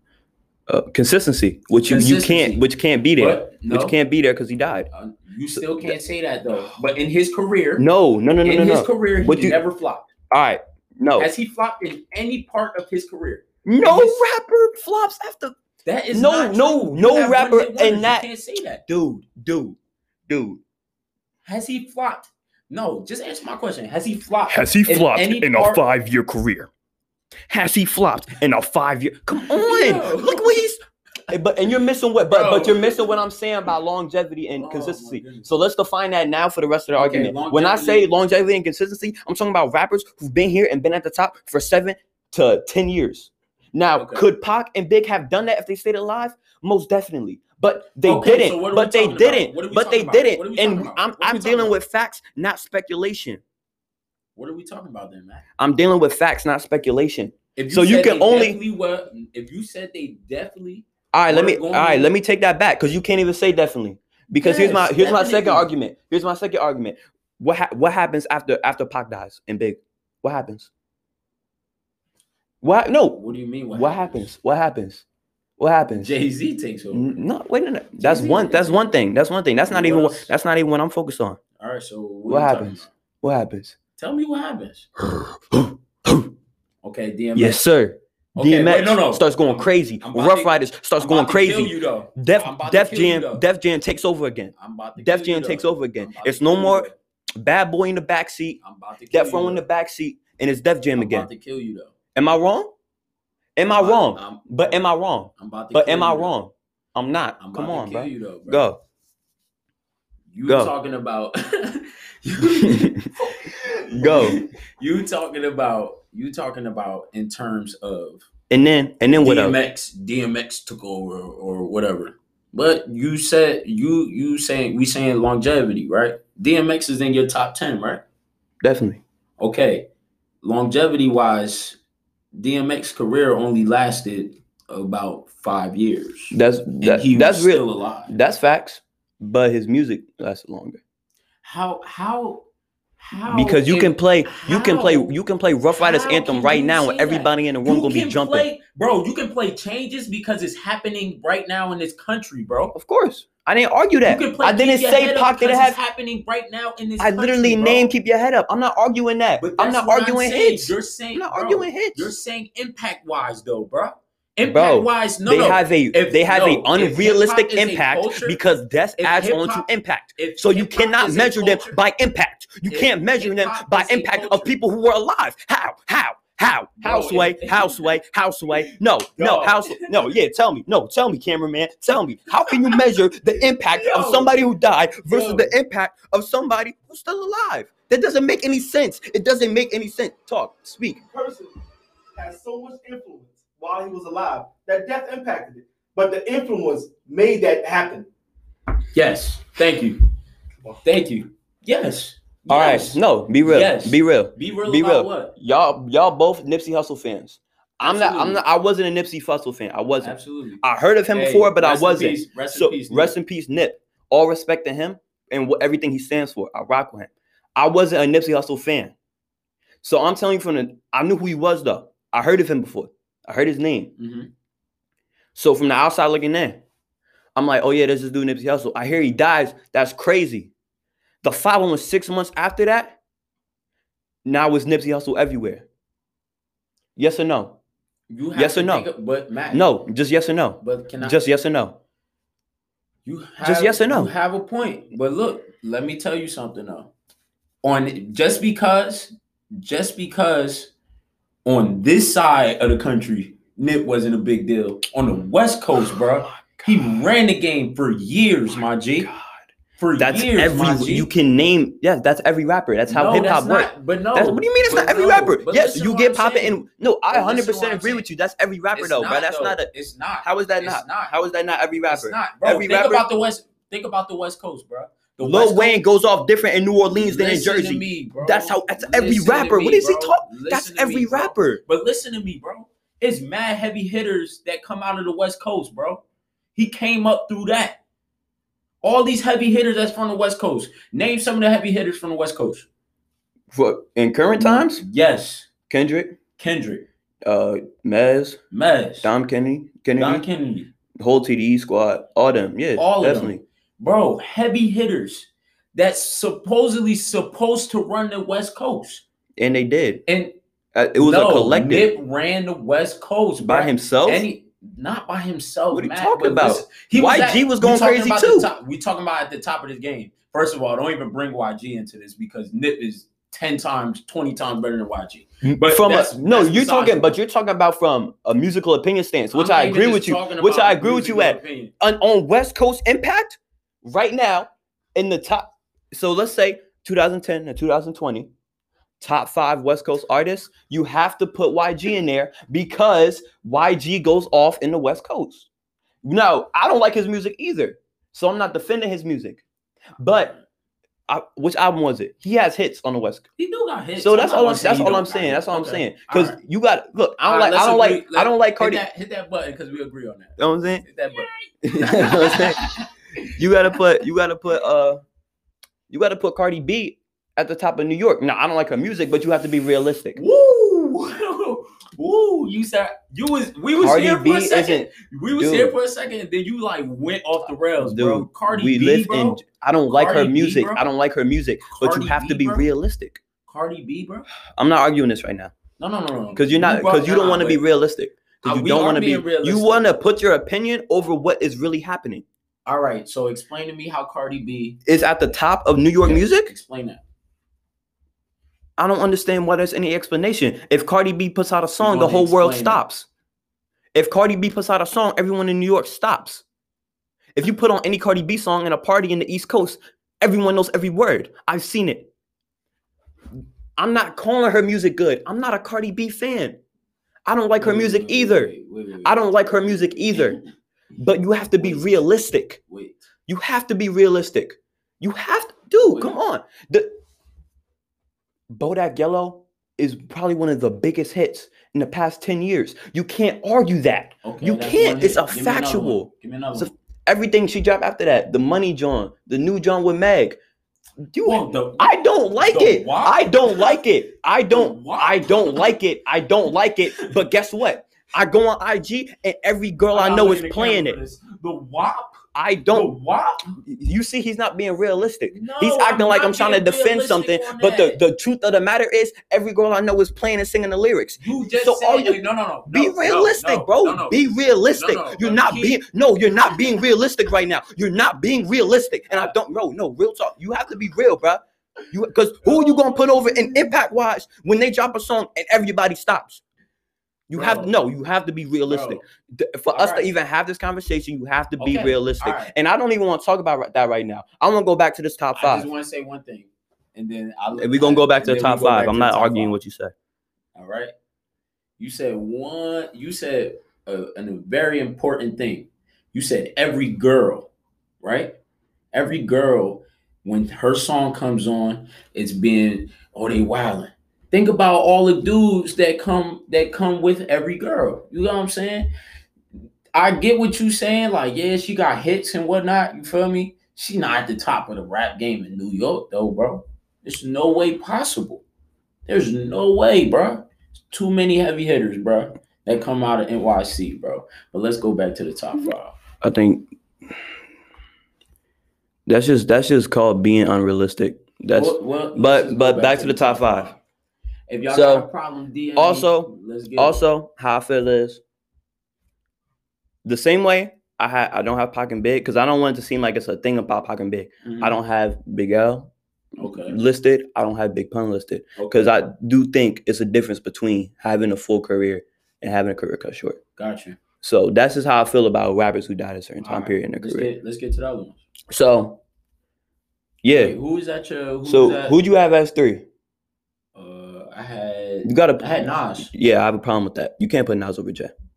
Uh, consistency, which you, you Consistency. can't, which can't be there, But no, which can't be there because he died. uh, you still can't say that though. But in his career, No, no, no, no, in no, his no. career, he But you- never flopped. All right, no, Has he flopped in any part of his career? no his- rapper flops after. That is No, not no, true. You no have rapper one-hit wonders. in that- You can't say that. Dude, dude, dude. Has he flopped? No, just answer my question. Has he flopped? Has he In flopped any in a part- five-year career? Has he flopped in a five-year? Come on, No. look what he's. But and you're missing what, but but Bro. you're missing what I'm saying about longevity and Oh, my consistency. goodness. So let's define that now for the rest of the Okay, argument. When I say longevity- longevity and consistency, I'm talking about rappers who've been here and been at the top for seven to ten years. Now, Okay. could Pac and Big have done that if they stayed alive? Most definitely. But they Okay, so didn't. what are we but they talking about? What are didn't. we But they talking about? What are didn't. we And talking about? I'm What are we I'm talking dealing about? with facts, not speculation. What are we talking about then, Matt? I'm dealing with facts, not speculation. If So you said can they only- definitely were, if you said they definitely All right, let me We're all going- right, let me take that back because you can't even say definitely. Because here's my Yes, here's my second definitely. argument. Here's my second argument. What ha- what happens after after Pac dies and Big? What happens? What no? What do you mean? What happens? What happens? What happens? Jay Z takes over. N- No, wait a minute. That's Jay-Z one. is- That's one thing. That's one thing. That's not Who even. What, else? that's not even what I'm focused on. All right, so what, What are we talking happens? about? What happens? Tell me what happens. Okay, DMX. yes, sir. Okay, DMX wait, no, no. starts going crazy. I'm about Rough to- Riders starts I'm going about to kill crazy. You though. Def I'm about to Def kill you, Jam though. Def Jam takes over again. I'm about to Def kill you, Jam though. takes over I'm again. about to It's no kill you, more though. Bad Boy in the backseat, I'm about to kill Death Row you, in the though. backseat, and it's Def Jam I'm about again. to kill you though. Am I wrong? Am I I'm about- wrong? I'm- But am I wrong? I'm about to But kill am I you, though. wrong? I'm not. I'm Come about on, to kill bro. you though, bro. Go. You Go. talking about Go. You talking about you talking about in terms of And then and then what else? DMX DMX took over or whatever. But you said you you saying we saying longevity, right? DMX is in your top ten, right? Definitely. Okay. Longevity wise, DMX career only lasted about five years. That's And that, he that's was real. still alive. That's facts. But his music lasts longer. How how How because you can play you can play how- you can play Rough Riders how anthem can right you now say and that? everybody in the room gonna be can jumping. play- bro. You can play changes because it's happening right now in this country, bro. Of course, I didn't argue that. You can play I didn't Keep Your Head say Up Pac didn't because have. It's happening right now in this. I literally country, bro. named "Keep Your Head Up." I'm not arguing that. But I'm that's not what arguing saying. hits. You're saying I'm not bro, arguing hits. You're saying impact wise though, bro. Impact wise, no, they no. have a If- they have no, a if hip-hop unrealistic is a impact culture- because death if adds on to hip-hop- impact. If So you hip-hop cannot is a measure them culture- by impact. You If can't measure them hip-hop by is a impact of culture- people who were alive. How? How? How? How Bro, sway? if- How sway? How sway? No, no, Dog. how sway? No, yeah, tell me. No, tell me, cameraman. Tell me. How can you measure the impact of Yo. somebody who died versus Yo. the impact of somebody who's still alive? That doesn't make any sense. It doesn't make any sense. Talk, speak. person had so much influence while he was alive that death impacted it. But the influence made that happen. Yes. Thank you. Thank you. Yes. All right. Yes. No, be real. Yes. Be real. Be real Be about real. what? y'all y'all both Nipsey Hussle fans. I'm not. I'm Absolutely. not. I wasn't a Nipsey Hussle fan. I wasn't. Absolutely. I heard of him Hey, before, but I rest in wasn't. peace, Rest so in peace. rest in peace, Nip. All respect to him and what everything he stands for. I rock with him. I wasn't a Nipsey Hussle fan, so I'm telling you from the. I knew who he was though. I heard of him before. I heard his name. Mhm. So from the outside looking in, I'm like, oh yeah, there's this dude Nipsey Hussle. I hear he dies. That's crazy. The following six months after that, now it's Nipsey Hussle everywhere. Yes or no? You have Yes to or no? think of- but Matt. No, just yes or no. But can I? Just yes or no. You have, yes or no. You have a point, but look, let me tell you something though. On just because, just because, on this side of the country, Nip wasn't a big deal. On the West Oh Coast, bro, he ran the game for years, my G. For Oh That's years, my every G. you can name. Yeah, that's every rapper. That's how No, hip hop that's works. not- But no, That's, what do you mean? It's but not every no, rapper. but Yes, listen you what get I'm popping saying. in. No, I But listen 100 what percent I'm agree saying. with you. That's every rapper It's though, not, bro. That's not a. It's not. How is that It's not? not. How is that not every It's rapper? not, bro. Every think rapper- about the West. Think about the West Coast, bro. The Lil West Wayne goes off different in New Orleans than in Listen to Jersey. me, bro. That's how. That's every Listen to rapper. me, what is he bro. talking? That's Listen to every me, bro. rapper. But listen to me, bro. It's mad heavy hitters that come out of the West Coast, bro. He came up through that. All these heavy hitters that's from the West Coast. Name some of the heavy hitters from the West Coast. For in current times, Yes. Kendrick, Kendrick, uh, Mez, Mez, Don, Dom Kennedy, Kennedy, Kennedy. whole TDE squad, all them. Yeah, All of them. definitely. Bro, heavy hitters that's supposedly supposed to run the West Coast. And they did. And Uh, it was no, a collective Nip ran the West Coast by bro. himself. And he, not by himself. What are you Matt, talking but about? listen, he YG was we going talking crazy about the too. top- we talking about at the top of this game. First of all, don't even bring YG into this because Nip is ten times, twenty times better than YG. but but from a, that's- no, that's you're besides talking, the but you're talking about from a musical opinion stance, which I'm I not even agree just with you. talking Which about I agree with you musical at. opinion. On, on West Coast Impact right now in the top. So let's say 2010 and 2020, top five West Coast artists. You have to put YG in there because YG goes off in the West Coast. No, I don't like his music either, so I'm not defending his music. But I, which album was it? He has hits on the West Coast. He do got hits. So that's not all. gonna I'm, say that's he all don't I'm got saying. hits. That's all I'm Okay. saying. All Because right. you got look. I All don't right, like. I let's don't like. agree. I don't like Cardi. hit that, hit that button because we agree on that. You know what I'm saying? Hit that button. You know what I'm saying? You gotta put. You gotta put. Uh, you gotta put Cardi B at the top of New York. Now I don't like her music, but you have to be realistic. Woo! Woo! You said you was we was Cardi here for B a second. isn't. We was here Dude. for a second, and then you like went off the rails, Dude, bro. Cardi we B, live bro. in. I don't like her Cardi B, music. bro. I don't like her music. but you Cardi have to B, be bro. realistic. Cardi B, bro. I'm not arguing this right now No, no, no, no. because you're not. brought- Because you don't nah, want to be but- realistic. Uh, Because you we don't are want to be. being You realistic. want to put your opinion over what is really happening. All right, so explain to me how Cardi B. Is at the top of New York Yeah, music. Explain that. I don't understand why there's any explanation. If Cardi B puts out a song, the wanna whole world explain it. stops. If Cardi B puts out a song, everyone in New York stops. If you put on any Cardi B song in a party in the East Coast, everyone knows every word. I've seen it. I'm not calling her music good. I'm not a Cardi B fan. I don't like her Wait, music wait, wait, either. wait, wait, wait, wait. I don't like her music either. But you have to be realistic. Wait, You have to be realistic. You have to, dude. Come on. The Bodak Yellow is probably one of the biggest hits in the past ten years. You can't argue that. okay. You that's can't. one It's hit. a Give me another one. factual. Give me another It's a- one. Everything she dropped after that, the Money John, the new John with Meg, You, Well, the- I don't like the it. what? I don't like it. I don't. what? I don't like it. I don't like it. But guess what? I go on IG and every girl I I'm know not is looking at playing camera for it. this. The WAP. I The don't. WAP. You see, he's not being realistic. No, He's acting like I'm trying to defend something, but the, the the truth of the matter is, every girl I know is playing and singing the lyrics. you just so said, all you- no, no, no, Be no, no, realistic, no, bro. no, no. Be realistic. No, no, you're no, not he- being no, you're not being realistic right now. You're not being realistic. And I don't know. No, real talk. You have to be real, bro. You because who are you gonna put over in impact wise when they drop a song and everybody stops? You have Bro. no, you have to be realistic. Th- For us Alright. to even have this conversation, you have to be Okay, realistic. alright. And I don't even want to talk about ri- that right now. I want to go back to this top I five. just want to say one thing, and then I And we're gonna go back to and the then we top go back five. to I'm the not top arguing five. what you said. All right. You said one. You said a, a very important thing. You said every girl, right? Every girl, when her song comes on, it's being oh they wildin'. Think about all the dudes that come that come with every girl. You know what I'm saying? I get what you saying. Like yeah, she got hits and whatnot. You feel me? She not at the top of the rap game in New York though, bro. There's no way possible. There's no way, bro too many heavy hitters, bro, that come out of NYC, bro. But let's go back to the top five. I think that's just that's just called being unrealistic. That's Well- well, let's but- just go but back to the top five. If y'all So, got a problem, DM also- me. let's get it. also how I feel is the same way I had I don't have Pac and Big because I don't want it to seem like it's a thing about Pac and Big. Mhm. I don't have Big L Okay. listed. I don't have Big Pun listed Okay. because I do think it's a difference between having a full career and having a career cut short. got you. So that's just how I feel about rappers who died at a certain time Alright, period in their Let's career. get let's get to the other one. So yeah. Wait, who is that? Your who so is that? who'd you have as three? Uh, I had You gotta I had Nas. Yeah, I have a problem with that. You can't put Nas over Jay.